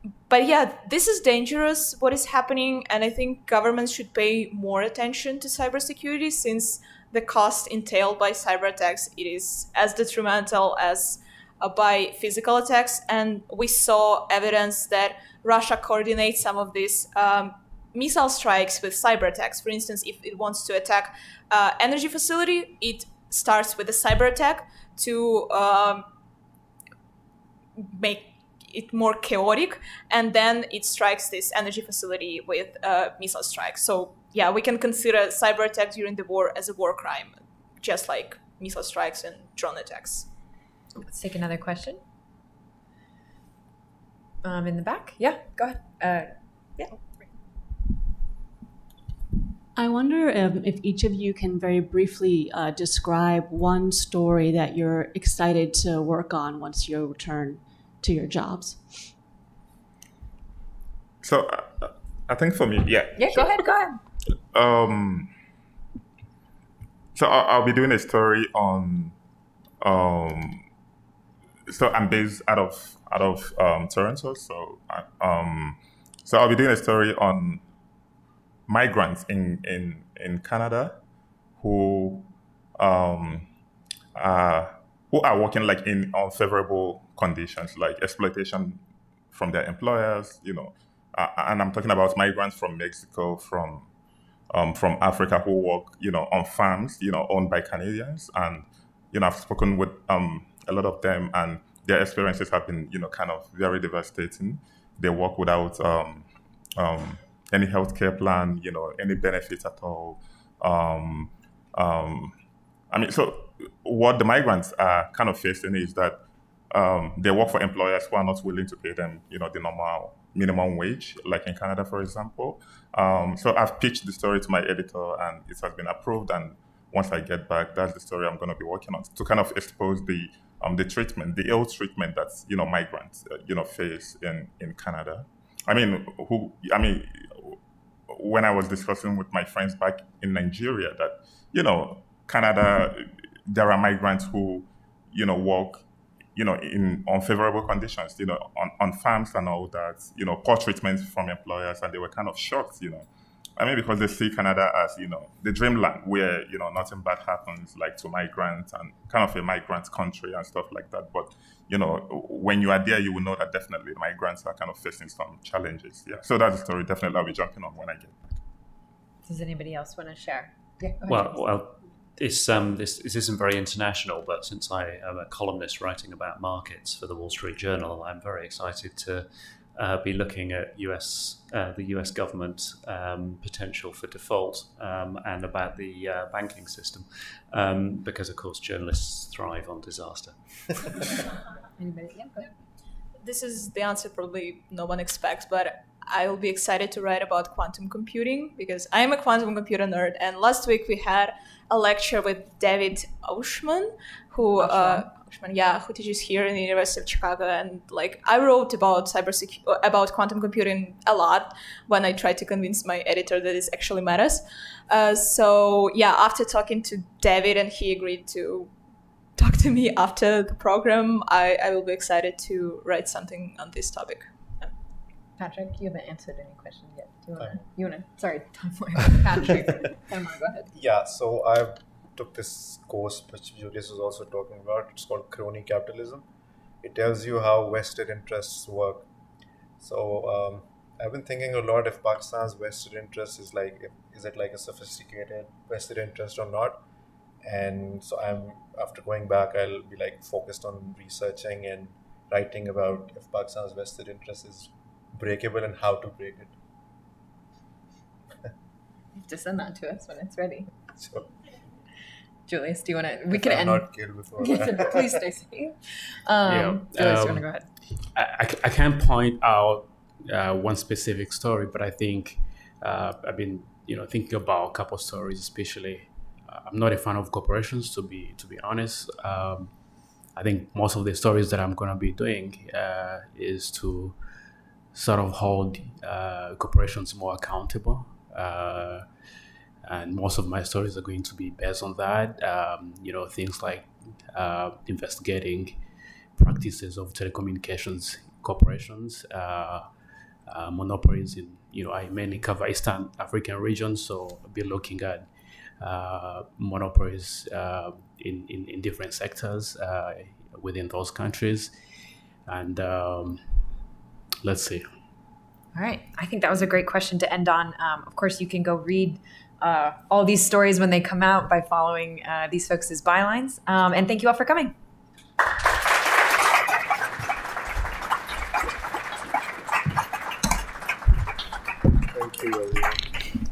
but yeah, this is dangerous. What is happening, and I think governments should pay more attention to cybersecurity since the cost entailed by cyber attacks it is as detrimental as uh, by physical attacks. And we saw evidence that Russia coordinates some of these um, missile strikes with cyber attacks. For instance, if it wants to attack uh, energy facility, it starts with a cyber attack to um, make it more chaotic, and then it strikes this energy facility with uh, missile strikes. So yeah, we can consider cyber attack during the war as a war crime, just like missile strikes and drone attacks. Let's take another question. Um, in the back, yeah, go ahead. Uh, yeah. I wonder um, if each of you can very briefly uh, describe one story that you're excited to work on once you return to your jobs? So uh, I think for me, yeah. Yeah, sure. go ahead, go ahead. Um, so I'll, I'll, be doing a story on. Um, so I'm based out of out of um, Toronto. So um, so I'll be doing a story on migrants in in in Canada who um, uh, who are working like in unfavorable conditions, like exploitation from their employers, you know, uh, and I'm talking about migrants from Mexico, from um, from Africa who work, you know, on farms, you know, owned by Canadians, and you know, I've spoken with um, a lot of them, and their experiences have been, you know, kind of very devastating. They work without um, um, any healthcare plan, you know, any benefits at all. Um, um, I mean, so what the migrants are kind of facing is that um, they work for employers who are not willing to pay them, you know, the normal minimum wage, like in Canada, for example. Um, so I've pitched the story to my editor, and it has been approved. And once I get back, that's the story I'm going to be working on to kind of expose the um, the treatment, the ill treatment that you know migrants, uh, you know, face in in Canada. I mean, who? I mean, when I was discussing with my friends back in Nigeria, that you know, Canada, there are migrants who, you know, work you know, in unfavorable conditions, you know, on, on farms and all that, you know, poor treatment from employers, and they were kind of shocked, you know. I mean, because they see Canada as, you know, the dreamland where, you know, nothing bad happens, like to migrants and kind of a migrant country and stuff like that. But, you know, when you are there, you will know that definitely migrants are kind of facing some challenges. Yeah. So that's the story. Definitely I'll be jumping on when I get back. Does anybody else want to share? Yeah, well, well, this, um, this, this isn't very international, but since I am a columnist writing about markets for the Wall Street Journal, I'm very excited to uh, be looking at US uh, the US government um, potential for default um, and about the uh, banking system, um, because of course journalists thrive on disaster. Anybody? Yeah, this is the answer probably no one expects, but I will be excited to write about quantum computing because I am a quantum computer nerd. And last week we had a lecture with David Oshman, who uh, Awschalom, yeah, who teaches here in the University of Chicago. And like I wrote about cybersecurity, about quantum computing a lot when I tried to convince my editor that this actually matters. Uh, so yeah, after talking to David and he agreed to talk to me after the program, I, I will be excited to write something on this topic. Patrick, you haven't answered any questions yet. Do you want to? You want to? Sorry, Patrick. Come on, go ahead. Yeah. So I took this course which Julius was also talking about. It's called crony capitalism. It tells you how vested interests work. So um, I've been thinking a lot if Pakistan's vested interest is like, is it like a sophisticated vested interest or not? and so I'm after going back, I'll be like focused on researching and writing about if Pakistan's vested interest is breakable and how to break it. You have to send that to us when it's ready. So Julius, do you want to? We if can I'm end. not killed before. Please stay safe. Um, Yeah, Julius, you um, want to go ahead? I, I, I can't point out uh, one specific story, but I think uh, I've been you know thinking about a couple stories, especially. Uh, I'm not a fan of corporations, to be to be honest. Um, I think most of the stories that I'm going to be doing uh, is to sort of hold uh, corporations more accountable. Uh, and most of my stories are going to be based on that. Um, you know, things like uh, investigating practices of telecommunications corporations, uh, uh, monopolies in, you know, I mainly cover Eastern African regions, so I'll be looking at uh, monopolies in, in, in different sectors within those countries. And um, let's see. All right. I think that was a great question to end on. Um, of course, you can go read uh, all these stories when they come out by following uh, these folks' bylines. Um, and thank you all for coming. Thank you, everyone.